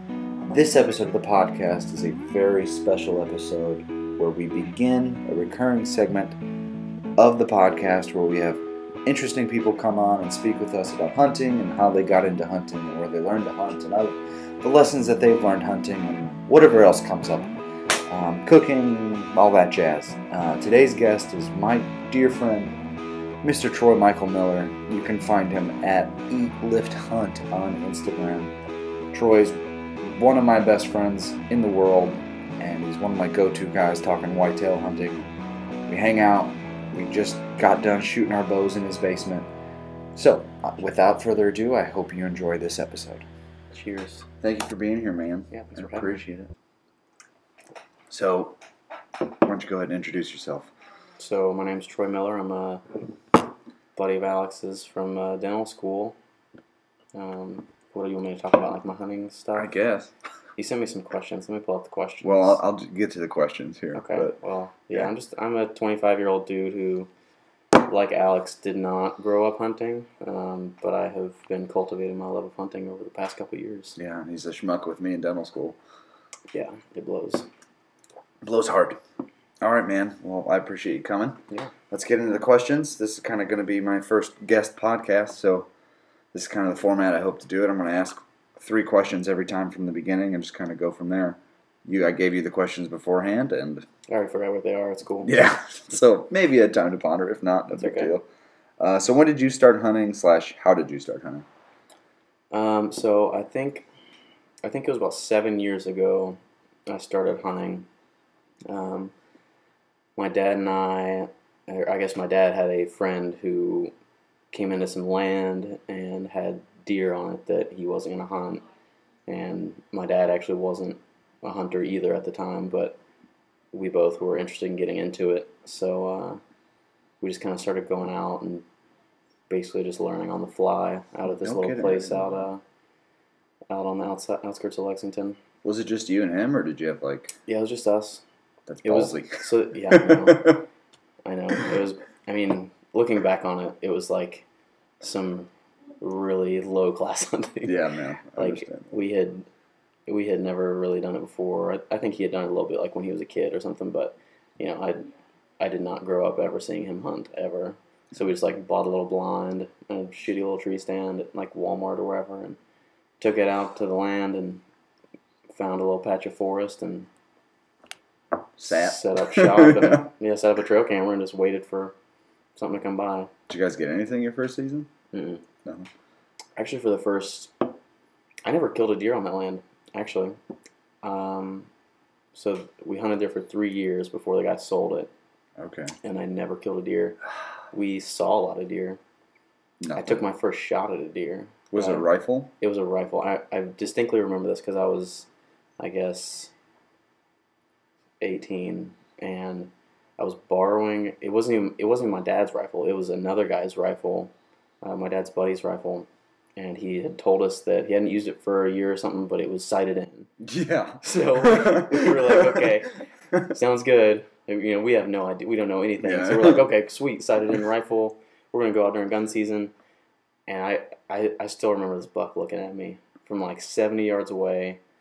This episode of the podcast is a very special episode where we begin a recurring segment of the podcast where we have interesting people come on and speak with us about hunting and how they got into hunting and where they learned to hunt and other, the lessons that they've learned hunting and whatever else comes up um, cooking, all that jazz. Uh, today's guest is my dear friend, Mr. Troy Michael Miller. You can find him at Eat Lift Hunt on Instagram. Troy's one of my best friends in the world, and he's one of my go-to guys talking whitetail hunting. We hang out. We just got done shooting our bows in his basement. So, uh, without further ado, I hope you enjoy this episode. Cheers. Thank you for being here, man. Yeah, thanks I for having me. appreciate it. So, why don't you go ahead and introduce yourself? So my name's Troy Miller. I'm a buddy of Alex's from uh, dental school. Um, what do you want me to talk about? Like my hunting stuff. guess. You sent me some questions. Let me pull up the questions. Well, I'll, I'll get to the questions here. okay. But well, yeah, yeah. I'm just I'm a 25 year old dude who, like Alex, did not grow up hunting, um, but I have been cultivating my love of hunting over the past couple years. yeah, and he's a schmuck with me in dental school. Yeah, it blows. Blows hard. All right, man. Well, I appreciate you coming. Yeah. Let's get into the questions. This is kind of going to be my first guest podcast, so this is kind of the format I hope to do it. I'm going to ask three questions every time from the beginning and just kind of go from there. You, I gave you the questions beforehand, and I already forgot what they are. It's cool. yeah, so maybe you had time to ponder. If not, no It's big okay. deal. Uh, so when did you start hunting? Slash, how did you start hunting? Um, so I think, I think it was about seven years ago I started hunting. Um, my dad and I, or I guess my dad had a friend who came into some land and had deer on it that he wasn't going to hunt. And my dad actually wasn't a hunter either at the time, but we both were interested in getting into it. So uh, we just kind of started going out and basically just learning on the fly out of this No little kidding. place out uh, out on the outside, outskirts of Lexington. Was it just you and him, or did you have like Yeah, it was just us. that's It was ballsy? so yeah. I know. I know. It was. I mean, looking back on it, it was like some really low class hunting. yeah, man. I Like understand. we had, we had never really done it before. I, I think he had done it a little bit, like when he was a kid or something. But you know, I, I did not grow up ever seeing him hunt ever. So we just like bought a little blind and a shitty little tree stand at like Walmart or wherever, and took it out to the land and found a little patch of forest and Sat. set up shop and yeah, set up a trail camera and just waited for something to come by. Did you guys get anything your first season? Mm-mm. No. Actually, for the first, I never killed a deer on that land. Actually, um, so we hunted there for three years before the guy sold it, Okay. and I never killed a deer. We saw a lot of deer. No. I took my first shot at a deer. Was it a Uh, rifle? It was a rifle. I, I distinctly remember this because I was, I guess, 18, and I was borrowing. It wasn't even. It wasn't my dad's rifle. It was another guy's rifle, uh, my dad's buddy's rifle, and he had told us that he hadn't used it for a year or something, but it was sighted in. Yeah. So we were like, okay, sounds good. And, You know, we have no idea. We don't know anything. Yeah. So we're like, okay, sweet, sighted in rifle. We're gonna go out during gun season. And I, I, I still remember this buck looking at me from like 70 yards away.